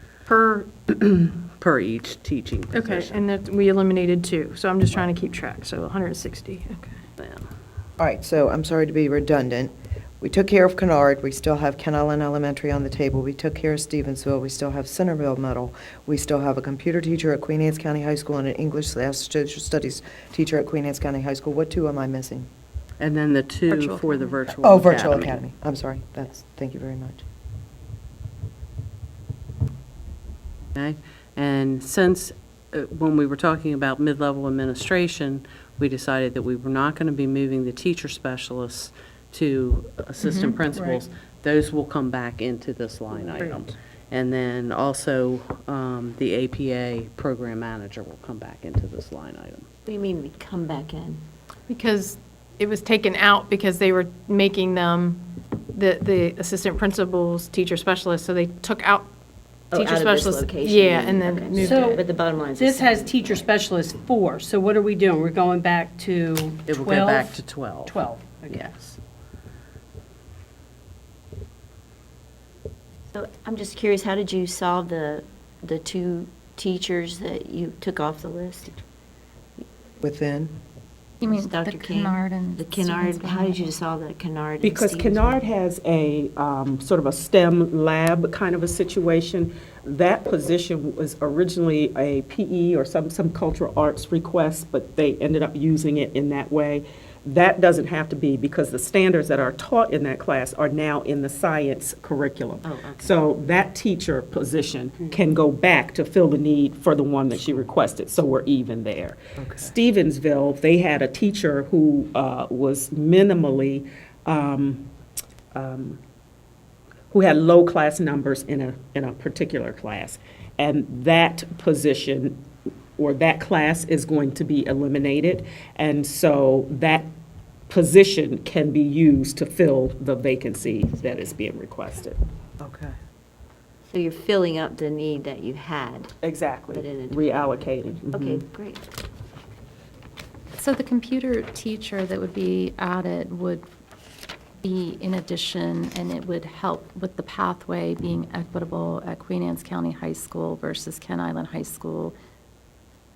Per, per each teaching okay, position. and that, we eliminated two, so I'm just trying to keep track, so 160, okay. Okay. All right, so I'm sorry to be redundant. We took care of Kennard, we still have Ken Island Elementary on the table. We took care of Stevensville, we still have Centerville Middle. We still have a computer teacher at Queen Anne's County High School and an English slash social studies teacher at Queen Anne's County High School. What two am I missing? And then the two Virtual for the academy. virtual academy. Oh, Virtual Academy. I'm sorry, that's, thank you very much. Okay, and since, uh, when we were talking about mid-level administration, we decided that we were not going to be moving the teacher specialists to assistant principals. Those will come back into this line item. And then also, um, the APA program manager will come back into this line item. What do you mean we come back in? Because it was taken out because they were making them, the, the assistant principals, teacher specialists, so they took out Oh, out teacher of this specialists. location, Yeah, and you mean, then okay. moved So- it. But the bottom line is. the This has same. teacher specialist four, so what are we doing? We're going back to 12? It will go back to 12. 12, okay. Yes. So I'm just curious, how did you solve the, the two teachers that you took off the list? Within, You mean the Dr. King? Kennard and The Kennard, Stevensville how did Middle? you solve the Kennard? and Because Stevensville? Kennard has a um, sort of a STEM lab kind of a situation. That position was originally a PE or some, some cultural arts request, but they ended up using it in that way. That doesn't have to be because the standards that are taught in that class are now in the science curriculum. Oh, okay. Hmm. So that teacher position can go back to fill the need for the one that she requested, so we're even there. Stevensville, they had a teacher who uh, was minimally, um, um, who had low class numbers in a, in a particular class. And that position or that class is going to be eliminated. And so that position can be used to fill the vacancy that is being requested. okay. So you're filling up the need that you had. Exactly. But in a- Reallocating. mhm. Okay, Mm-hmm. great. So the computer teacher that would be added would be in addition, and it would help with the pathway being equitable at Queen Anne's County High School versus Ken Island High School.